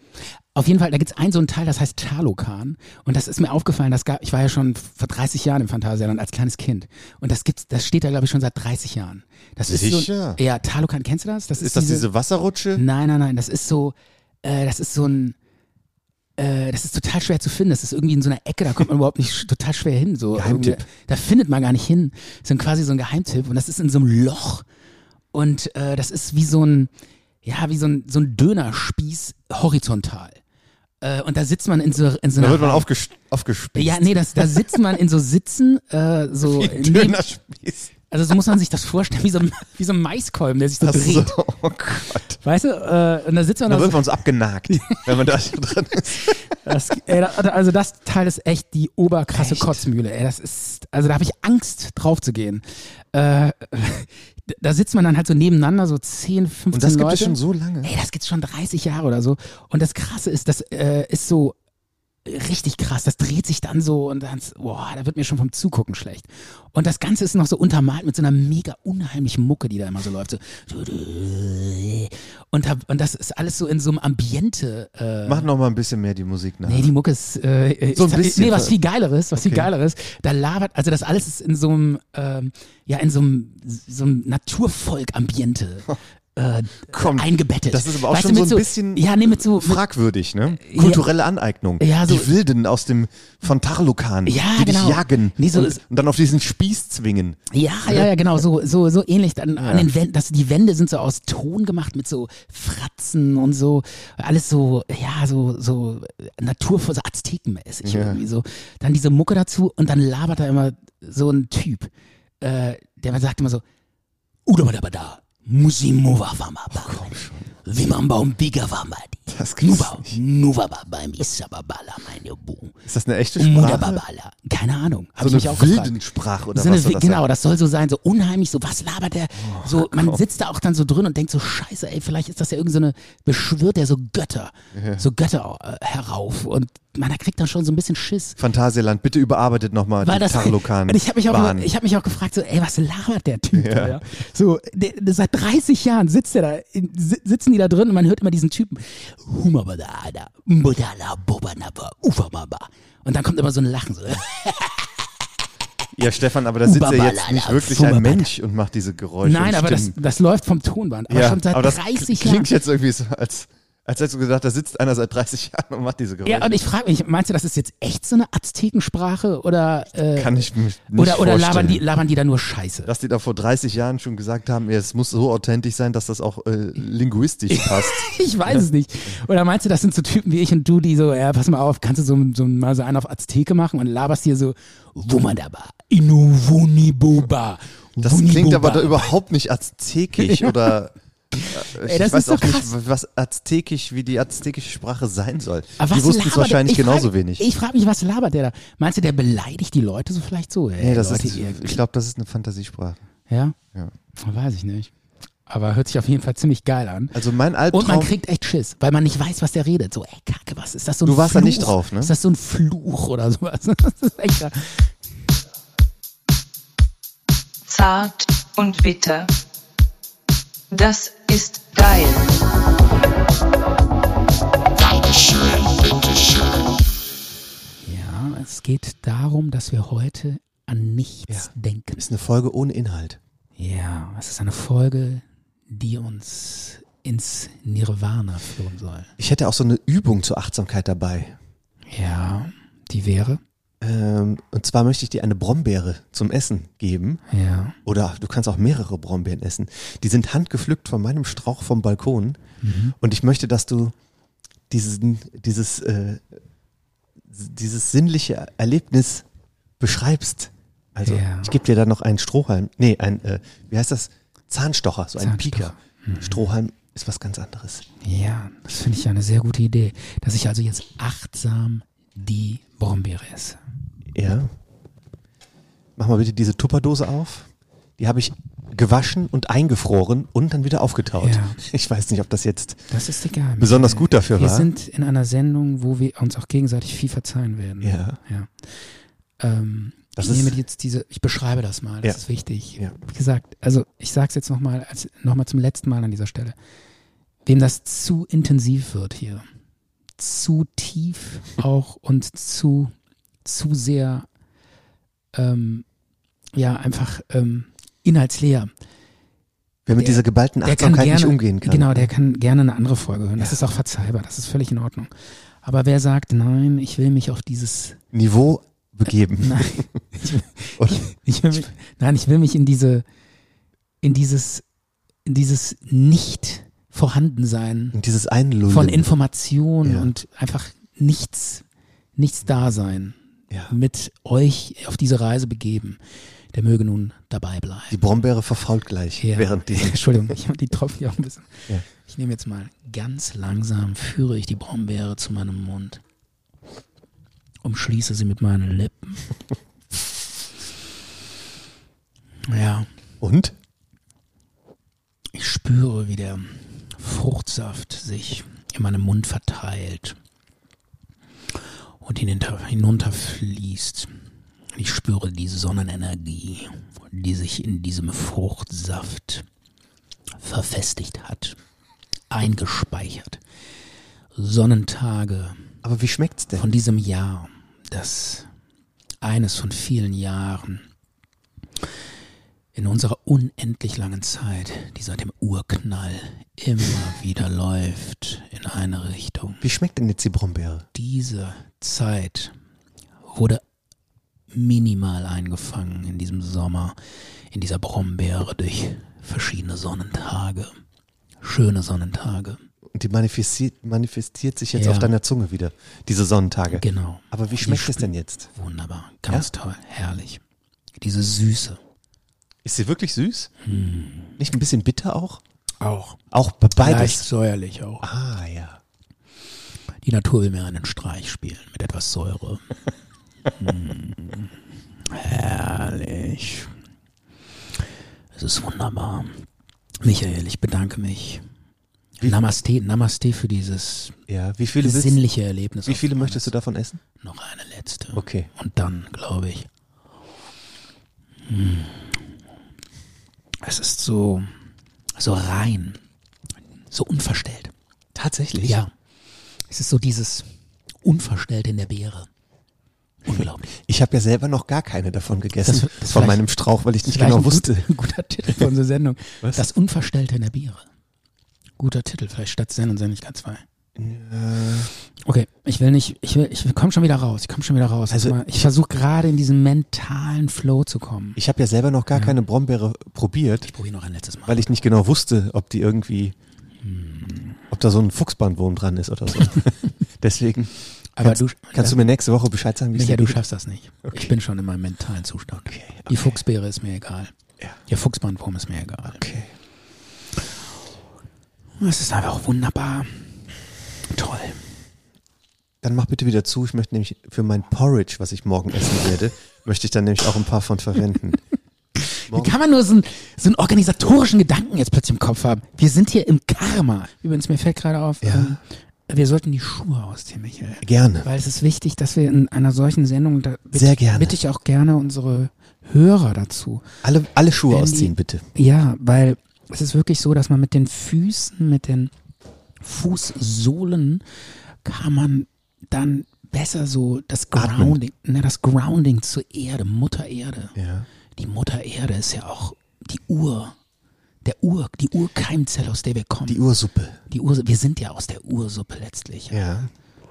Auf jeden Fall, da gibt's einen so einen Teil, das heißt Talokan. Und das ist mir aufgefallen, das gab, ich war ja schon vor 30 Jahren im Phantasialand als kleines Kind. Und das gibt's, das steht da, glaube ich, schon seit 30 Jahren. Das ist Sicher? So, ja, Talokan, kennst du das? Das ist, Ist das diese Wasserrutsche? Nein, nein, nein. Das ist so, äh, das ist so ein, äh, das ist total schwer zu finden. Das ist irgendwie in so einer Ecke, da kommt man überhaupt nicht sch- total schwer hin. So. Geheimtipp. Irgendwie, Da findet man gar nicht hin. So ein, quasi so ein Geheimtipp. Und das ist in so einem Loch. Und äh, das ist wie so ein, ja, wie so ein, so ein Dönerspieß horizontal. Äh, und da sitzt man in so, in so Da einer. wird man Reihe. aufges aufgespießt. ja, nee, das, da sitzt man in so Sitzen, äh, so neben, Dönerspieß. also so muss man sich das vorstellen, wie so ein, wie so ein Maiskolben, der sich so Ach dreht. so, oh Gott. Weißt du, äh, und da sitzt man Da da so wird man uns abgenagt, wenn man da drin ist. Das, ey, da- also das Teil ist echt die oberkrasse Kotzmühle. Ey, das ist, also da habe ich Angst drauf zu gehen. Äh, da sitzt man dann halt so nebeneinander, so 10, 15 Und das gibt Leute. es schon so lange. Ey, das gibt's schon 30 Jahre oder so. Und das Krasse ist, das äh, ist so richtig krass. Das dreht sich dann so und dann, boah, da wird mir schon vom Zugucken schlecht. Und das Ganze ist noch so untermalt mit so einer mega unheimlichen Mucke, die da immer so läuft. So. Und, hab, und das ist alles so in so einem Ambiente. Äh, Mach noch mal ein bisschen mehr die Musik nach. Nee, die Mucke ist äh, So ein ich- bisschen. Nee, was viel geileres, was viel Okay. geileres. Da labert, also das alles ist in so einem, ähm, ja, in so einem, so einem Naturvolk-Ambiente äh, Komm, eingebettet. das ist aber auch weißt schon du, so mit ein bisschen ja, nee, mit so, mit, Fragwürdig, ne? Kulturelle Aneignung. Ja, so- die Wilden aus dem von Tarlukan, Ja, die genau. dich jagen Nee, so und, ist- und dann auf diesen Spieß zwingen. ja, Ne? ja, ja, genau, so, so, so ähnlich an, an den Wänden, dass die Wände sind so aus Ton gemacht mit so Fratzen und so, alles so, ja, so, so naturvoll, so Aztekenmäßig irgendwie so. Dann diese Mucke dazu und dann labert da immer so ein Typ, äh, der sagt immer so, Udabadabada, Musimova Famaba. Oh, Wie man baum Biga Famadi. Das gibt's Nuba, nicht. Nuba Baba, Misababala, meine Bu. Ist das eine echte Sprache? Mudababala. Keine Ahnung. Hab So ich mich eine auch gefragt. Wildensprache oder So was eine, soll Wi- das genau, sein? Oh, das soll so sein, so unheimlich, so was labert der, so man sitzt da auch dann so drin und denkt so Scheiße, ey, vielleicht ist das ja irgendeine so eine- beschwört der so Götter, so Götter äh, herauf und man da kriegt dann schon so ein bisschen Schiss. Phantasialand, bitte überarbeitet nochmal Weil die das, Tarlukan. und ich habe mich, auch- Bahn. ich hab mich auch gefragt, so, ey, was labert der Typ? da, Ja. So, der, der, seit 30 Jahren sitzt der da, in, si- sitzen die da drin und man hört immer diesen Typen. Humabadada, mbudala, bobanaba, ufamaba. Und dann kommt immer so ein Lachen. So. ja, Stefan, aber da sitzt ja jetzt Ubabalala, nicht wirklich ein Fumabada. Mensch und macht diese Geräusche. Nein, und aber das, Stimmen. das läuft vom Tonband. Aber ja, schon seit aber das 30 kl- klingt Jahren. jetzt irgendwie so, als, als hättest du gesagt, da sitzt einer seit 30 Jahren und macht diese Geräusche. Ja, und ich frage mich, meinst du, das ist jetzt echt so eine Aztekensprache oder, äh, Kann ich mir nicht oder, oder vorstellen. labern, die, labern die da nur Scheiße? dass die da vor 30 Jahren schon gesagt haben, ja, es muss so authentisch sein, dass das auch äh, linguistisch passt. Ich weiß es nicht. Oder meinst du, das sind so Typen wie ich und du, die so, ja, pass mal auf, kannst du so, so mal so einen auf Azteke machen und laberst hier so, wunderbar, inu wuniboba. Das klingt aber da überhaupt nicht aztekisch oder äh, ich Ey, das ist weiß doch auch nicht, krass. was aztekisch, wie die aztekische Sprache sein soll. Aber die was wussten es labert- wahrscheinlich ich frag- genauso wenig. Ich frage mich, was labert der da? Meinst du, der beleidigt die Leute so vielleicht so? Ey, nee, das Leute, ist, ihr- ich glaube, das ist eine Fantasiesprache. Ja? Ja. Weiß ich nicht. Aber hört sich auf jeden Fall ziemlich geil an. Also mein Und man Albtraum, kriegt echt Schiss, weil man nicht weiß, was der redet. So, ey, Kacke, was ist das so ein Du warst da Fluch? nicht drauf, ne? Ist das so ein Fluch oder sowas? Das ist echt. Zart und bitter. Das ist geil. Ja, es geht darum, dass wir heute an nichts denken. ist eine Folge ohne Inhalt. Ja, es ist eine Folge, die uns ins Nirvana führen soll. Ich hätte auch so eine Übung zur Achtsamkeit dabei. Ja, die wäre. Ähm, und zwar möchte ich dir eine Brombeere zum Essen geben. Ja. Oder du kannst auch mehrere Brombeeren essen. Die sind handgepflückt von meinem Strauch vom Balkon. Mhm. Und ich möchte, dass du diesen, dieses, äh, dieses sinnliche Erlebnis beschreibst. Also Ja. ich gebe dir dann noch einen Strohhalm. Nee, ein, äh, wie heißt das? Zahnstocher, so ein Zahnstocher. Mhm. Pieker. Strohhalm ist was ganz anderes. Ja, das finde ich ja eine sehr gute Idee, dass ich also jetzt achtsam die Brombeere esse. Ja. Mach mal bitte diese Tupperdose auf. Die habe ich gewaschen und eingefroren und dann wieder aufgetaut. Ja. Ich weiß nicht, ob das jetzt. Das ist egal. Besonders Michael. gut dafür, Wir wa? sind in einer Sendung, wo wir uns auch gegenseitig viel verzeihen werden. Ja. ja. Ähm, Das ich nehme ist- jetzt diese, ich beschreibe das mal, das Ja. ist wichtig. Ja. Wie gesagt, also ich sage es jetzt nochmal, nochmal zum letzten Mal an dieser Stelle. Wem das zu intensiv wird hier, zu tief auch und zu, zu sehr, ähm, ja, einfach ähm, inhaltsleer. Wer mit Der- dieser geballten Der kann Achtsamkeit gerne, nicht umgehen ne? kann. Genau, der kann gerne eine andere Folge hören. Das ist auch verzeihbar, das ist völlig in Ordnung. Aber wer sagt, nein, ich will mich auf dieses, Niveau begeben. nein, Oder? ich will mich, nein, ich will mich in diese, in dieses, in dieses nicht vorhanden sein Und dieses Einlullen. von Informationen Ja. und einfach nichts, nichts da sein, ja. mit euch auf diese Reise begeben. Der möge nun dabei Die bleiben. Brombeere verfault gleich Ja. während dieses. Entschuldigung, ich habe die Tropfen hier auch ein bisschen. Ja. Ich nehme jetzt mal ganz langsam, führe ich die Brombeere zu meinem Mund, umschließe sie mit meinen Lippen. Ja, Und? ich spüre, wie der Fruchtsaft sich in meinem Mund verteilt und hinunter, hinunterfließt. Ich spüre die Sonnenenergie, die sich in diesem Fruchtsaft verfestigt hat, eingespeichert. Sonnentage Aber wie schmeckt's denn? von diesem Jahr, das eines von vielen Jahren in unserer unendlich langen Zeit, die seit dem Urknall immer wieder läuft in eine Richtung. Wie schmeckt denn jetzt die Brombeere? Diese Zeit wurde minimal eingefangen in diesem Sommer, in dieser Brombeere durch verschiedene Sonnentage. Schöne Sonnentage. Und die manifestiert, manifestiert sich jetzt Ja. auf deiner Zunge wieder, diese Sonnentage. Genau. Aber wie Die schmeckt es spü- denn jetzt? Wunderbar, ganz toll, herrlich. Diese Süße. Ist sie wirklich süß? Hm. Nicht ein bisschen bitter auch? Auch. Auch be- Leicht beides. säuerlich auch. Ah, ja. Die Natur will mir einen Streich spielen mit etwas Säure. Hm. Herrlich. Es ist wunderbar. Michael, ich bedanke mich. Namaste, Namaste für dieses Ja, wie viele, willst, sinnliche Erlebnis. wie viele möchtest du davon essen? Noch eine letzte. Okay. Und dann, glaube ich. Hm. Es ist so, so rein, so unverstellt. Tatsächlich? Ja. Es ist so dieses Unverstellte in der Beere. Unglaublich. Ich habe ja selber noch gar keine davon Das- gegessen, das von vielleicht- meinem Strauch, weil ich nicht Vielleicht genau ein gut- wusste. Ein guter Titel für unsere Sendung. Das Unverstellte in der Beere. Guter Titel, vielleicht statt Zen und Sendlichkeit 2. Okay, ich will nicht, ich will, ich komme schon wieder raus, ich komme schon wieder raus. Also, Also, mal, ich versuche gerade in diesen mentalen Flow zu kommen. Ich habe ja selber noch gar keine Brombeere probiert, Ich probiere noch ein letztes Mal. weil ich nicht genau wusste, ob die irgendwie, Hm. ob da so ein Fuchsbandwurm dran ist oder so. Deswegen Aber kannst, du- kannst du mir nächste Woche Bescheid sagen, wie es Micha, dir du geht? schaffst das nicht. Ich bin schon in meinem mentalen Zustand. Die Fuchsbeere ist mir egal. Ja. Der Fuchsbandwurm ist mir egal. Okay. Es ist einfach wunderbar. Toll. Dann mach bitte wieder zu. Ich möchte nämlich für mein Porridge, was ich morgen essen werde, möchte ich dann nämlich auch ein paar von verwenden. Wie kann man nur so einen, so einen organisatorischen Gedanken jetzt plötzlich im Kopf haben? Wir sind hier im Karma. Übrigens, mir fällt gerade auf, ähm, wir sollten die Schuhe ausziehen, Michael. Gerne. Weil es ist wichtig, dass wir in einer solchen Sendung, da bitte, Sehr gerne. bitte ich auch gerne unsere Hörer dazu. Alle, alle Schuhe Wenn die- ausziehen, bitte. Ja, weil es ist wirklich so, dass man mit den Füßen, mit den Fußsohlen kann man dann besser so das Atmen. Grounding, ne, das Grounding zur Erde, Mutter Erde. Ja. Die Mutter Erde ist ja auch die Ur, der Ur, die Urkeimzelle, aus der wir kommen. Die Ursuppe. Die Ur, wir sind ja aus der Ursuppe letztlich. Ja.